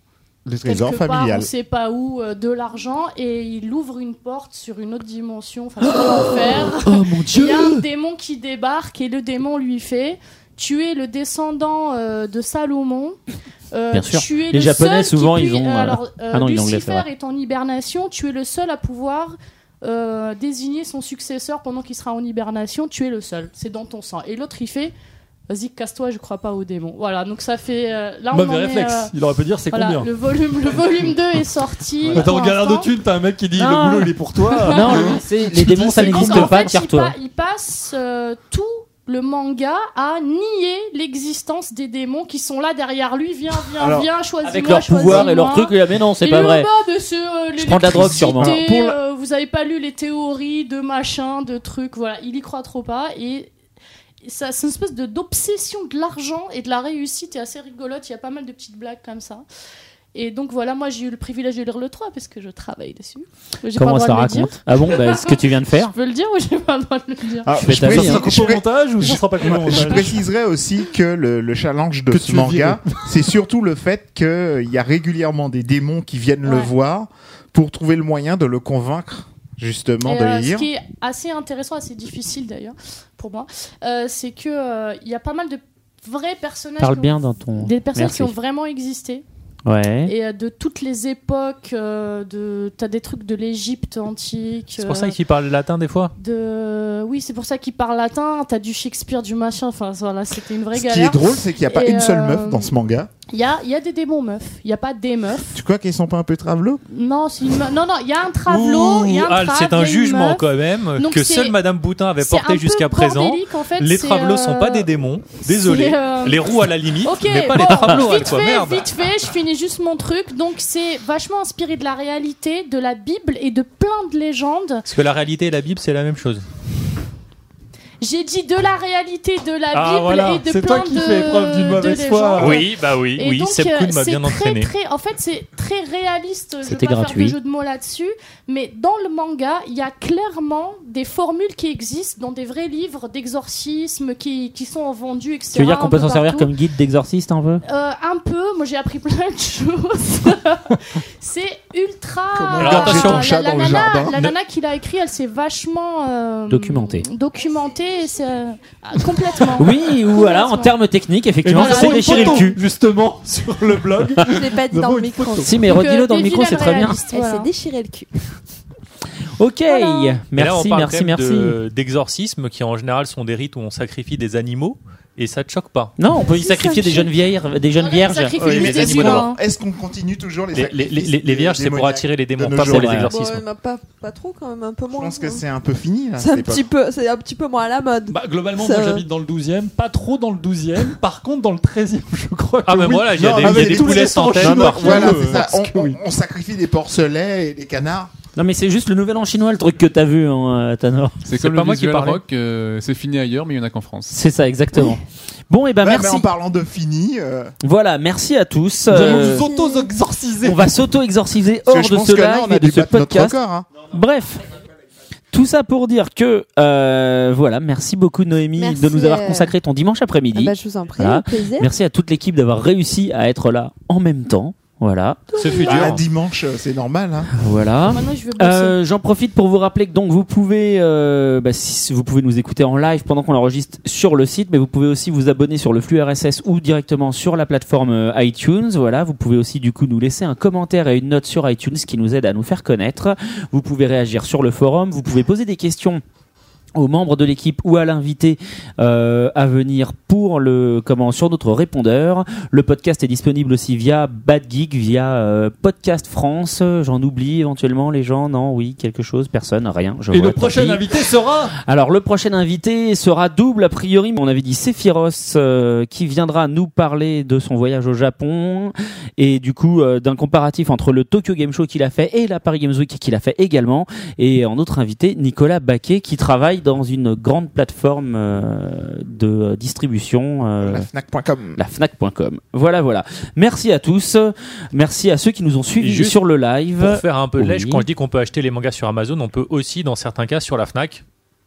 Le trésor quelque part, familial. on sait pas où, euh, de l'argent et il ouvre une porte sur une autre dimension, enfin sur l'enfer. Oh mon Il y dieu. a un démon qui débarque et le démon lui fait tuer le descendant euh, de Salomon. Euh, Bien sûr. tu es Les le Japonais, seul qui souvent, ils puis- ont, euh, euh, alors, euh, ah non, il est anglais, c'est Lucifer vrai. est en hibernation. Tu es le seul à pouvoir euh, désigner son successeur pendant qu'il sera en hibernation. Tu es le seul. C'est dans ton sang. Et l'autre, il fait Vas-y, casse-toi, je crois pas au démon. Voilà, donc ça fait. euh, là, on en Mauvais est, réflexe. euh, Il aurait pu dire c'est voilà, combien. le volume, le volume 2 est sorti. Quand t'es pour en galère de l'instant. thunes, t'as un mec qui dit Non. le boulot il est pour toi. Non, le- c'est- les Tu démons dis, ça c'est Donc, n'existe en pas fait, car il, toi. pa- il passe euh, tout le manga à nier l'existence des démons qui sont là derrière lui. Viens, viens, Alors, viens, choisis-moi. Avec leur pouvoir et leur truc, il dit, ah, mais non, c'est pas vrai. Je prends de la drogue, sûrement. Alors, pour la- euh, vous avez pas lu les théories de machin, de trucs, voilà. Il y croit trop pas et. et ça, C'est une espèce de- d'obsession de l'argent et de la réussite, et assez rigolote. Il y a pas mal de petites blagues comme ça. Et donc voilà, moi j'ai eu le privilège de lire le 3 parce que je travaille dessus. J'ai pas le Comment droit ça de le dire. raconte Ah bon, bah, ce que tu viens de faire. Je peux le dire ou j'ai pas le droit de le dire Ah, je fais ta vie, Ça sera hein. coupé au montage ou ça sera pas coupé au Je montage préciserai aussi que le, le challenge de Que ce tu es viré. manga, c'est surtout le fait qu'il y a régulièrement des démons qui viennent le Ouais. voir pour trouver le moyen de le convaincre justement Et, de euh, les ce lire. qui est assez intéressant, assez difficile d'ailleurs pour moi, euh, c'est que euh, il y a pas mal de vrais personnages, Parle qui ont- bien dans ton. des personnes Merci. qui ont vraiment existé. Ouais. Et euh, de toutes les époques, euh, de... t'as des trucs de l'Égypte antique. C'est pour ça euh, qu'il parle latin des fois de... Oui, c'est pour ça qu'il parle latin, t'as du Shakespeare, du machin, enfin voilà, c'était une vraie Ce qui est galère. drôle, c'est qu'il n'y a pas Et, une seule euh, meuf dans ce manga. Il y a, il y a des démons meufs, il n'y a pas des meufs. Tu crois qu'ils sont pas un peu travelots Non, c'est une me- non, non, il y a un travelot, il y a un Ouh, ah, trave, c'est il y a un une jugement meuf. quand même Donc que c'est- seule Madame Boutin avait C'est un porté peu jusqu'à présent. bordélique, en fait, Les c'est, travelots sont pas euh, des démons, désolé. c'est, euh, Les roues à la limite, Ok, mais pas bon, les travelots, elle, vite quoi. fait, Merde. vite fait, je finis juste mon truc. Donc c'est vachement inspiré de la réalité, de la Bible et de plein de légendes. Parce que la réalité et la Bible, c'est la même chose. J'ai dit de la réalité, de la Ah, Bible voilà, et de c'est plein toi qui de, fais preuve d'une de mauvaise foi. légendes. Oui, bah oui, Et oui, donc, Seb euh, Kuhn m'a c'est bien très, entraîné. très- en fait, c'est très réaliste. Je vais C'était pas gratuit. faire de jeu de mots là-dessus, mais dans le manga, il y a clairement des formules qui existent dans des vrais livres d'exorcisme qui, qui sont vendus, etc. Tu veux dire qu'on un peut peu s'en servir partout. comme guide d'exorciste un peu Euh, un peu, moi j'ai appris plein de choses. c'est ultra. Comment Alors, garder attention, ton la, chat Ah. la dans le nana, jardin. la nana qui l'a écrit, elle s'est vachement euh, Documentée. Documentée, et c'est euh, ah, complètement. Oui, ou alors en Complètement. termes techniques, effectivement, voilà, c'est une déchirer le photo. cul. justement sur le blog. Je l'ai pas dit dans le micro. Si, mais Donc, redis-le euh, dans le des micro, c'est vilaines très bien. réalistes, Elle voilà. s'est déchiré le cul. Ok, Voilà. Mais là, on merci, parle merci, quand même merci. de- D'exorcismes qui en général sont des rites où on sacrifie des animaux et ça te choque pas. Non, on peut y Si, ça sacrifier me des choque. jeunes vieilles, des jeunes Voilà, vierges. sacrifice Oui, des mais les animaux humains. hein d'abord. Est-ce qu'on continue toujours les Les, les- les- sacrifices les- les vierges, c'est pour démoniaques attirer les démons, nos pas pour jours, les ouais. Bon, exorcismes. bah mais pas, pas trop quand même, un peu Je moins. pense que hein. Ah, c'est un peu fini. là, C'est à un cette petit époque. peu, c'est un petit peu moins à la mode. Bah, globalement, Ça- moi j'habite dans le 12e, pas trop dans le 12e. Par contre, dans le 13e, je crois que. Ah, mais oui. voilà, il y a Non, des- mais il y a les- des tous poulets les sans tranches, tête Non, non, partout. voilà, euh, c'est ça. parce On, que oui. on- on sacrifie des porcelets et des canards. Non, mais c'est juste le nouvel an chinois, le truc que t'as vu, hein, euh, Tanor. C'est C'est comme pas le moi qui visual parlais. rock, euh, c'est fini ailleurs, mais il y en a qu'en France. C'est ça, exactement. Bon, et ben Ouais, mais merci. en parlant de fini, euh, Voilà, merci à tous. Nous allons Euh, nous auto-exorciser. on va s'auto-exorciser parce que hors je de pense ce que là, on live a et de dû ce battre notre podcast. record. hein. Bref, tout ça pour dire que euh, voilà, merci beaucoup Noémie Merci, de nous avoir euh, consacré ton dimanche Ah après-midi. bah, je vous en prie, Voilà. avec plaisir. merci à toute l'équipe d'avoir réussi à être là en même temps. Voilà, Ce fut Bah, dur. hein. dimanche, euh, c'est normal. hein. voilà. Maintenant, je veux bosser. Euh, J'en profite pour vous rappeler que donc vous pouvez, euh, bah, si vous pouvez nous écouter en live pendant qu'on enregistre sur le site, mais vous pouvez aussi vous abonner sur le flux RSS ou directement sur la plateforme euh, iTunes. Voilà, vous pouvez aussi du coup nous laisser un commentaire et une note sur iTunes qui nous aide à nous faire connaître. Vous pouvez réagir sur le forum, vous pouvez poser des questions aux membres de l'équipe ou à l'invité euh, à venir pour le comment sur notre répondeur. Le podcast est disponible aussi via Bad Geek, via euh, Podcast France. Euh, J'en oublie éventuellement les gens. Non, oui, quelque chose, personne, rien. Je Et vois, le tant prochain pis. invité sera. Alors le prochain invité sera double a priori. On avait dit Sephiros euh, qui viendra nous parler de son voyage au Japon et du coup euh, d'un comparatif entre le Tokyo Game Show qu'il a fait et la Paris Games Week qu'il a fait également. Et en autre invité Nicolas Baquet qui travaille dans une grande plateforme euh, de distribution. euh, La Fnac.com. la Fnac.com. Voilà, voilà. Merci à tous. Merci à ceux qui nous ont suivis Juste sur le live. Pour faire un peu de Oui. lèche, quand je dis qu'on peut acheter les mangas sur Amazon, on peut aussi, dans certains cas, sur la Fnac,